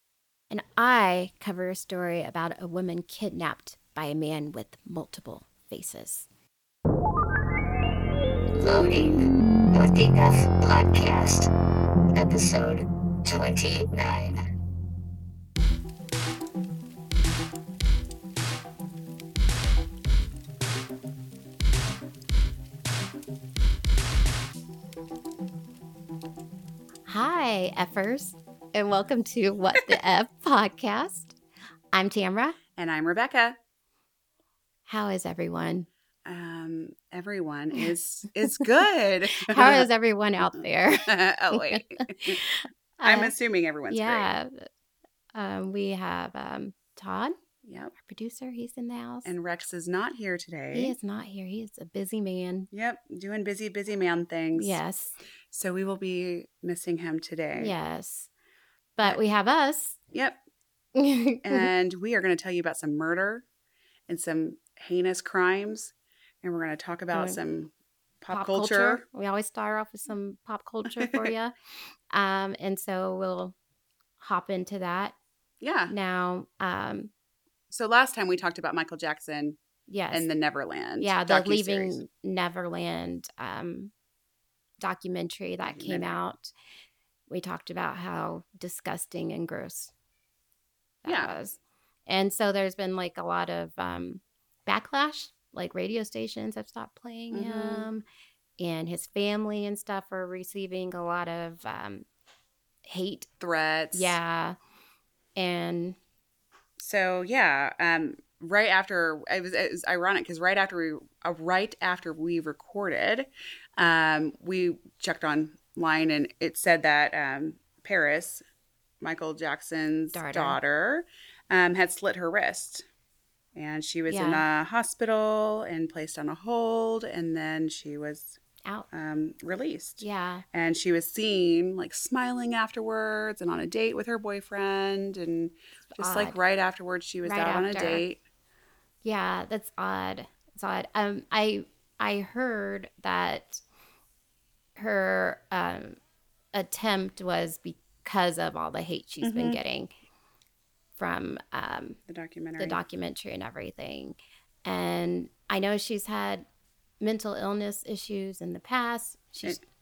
And I cover a story about a woman kidnapped by a man with multiple faces. Loading with the F Podcast, episode 29. Hi, effers, and welcome to What the F podcast. I'm Tamra. And I'm Rebecca. How is everyone? Um, everyone is is good. How is everyone out there? oh wait, I'm Uh, assuming everyone's great. yeah. Um, we have um, Todd, Yep. our producer. He's in the house. And Rex is not here today. he is not here. He is a busy man. Yep, doing busy, busy man things. Yes. So we will be missing him today. Yes. But we have us. Yep. Mm-hmm. And we are going to tell you about some murder and some heinous crimes. And we're going to talk about Mm. some pop, culture. We always start off with some pop culture for you. Um, and so we'll hop into that Yeah. Mm-hmm. now. Um, So last time we talked about Michael Jackson yes. and the Neverland. yeah, the docuseries. Leaving Neverland um, documentary that came Documentary. out. We talked about how disgusting and gross that Yeah. was. And so there's been like a lot of um, backlash. Like radio stations have stopped playing Mhm. him, and his family and stuff are receiving a lot of um, hate. threats. Yeah. And So yeah, um, right after it was, it was ironic because right after we uh, right after we recorded, um, we checked online and it said that um, Paris, Michael Jackson's daughter, Daughter. um, had slit her wrist. And she was in a hospital and placed on a hold, and then she was out. um, released. Yeah. And she was seen like smiling afterwards and on a date with her boyfriend, and just like odd. right afterwards she was Right out on a after. date. Yeah, that's odd. It's odd. Um, I I heard that her um attempt was because of all the hate she's been Mhm. getting from um The documentary. the documentary and everything. And I know she's had mental illness issues in the past. She's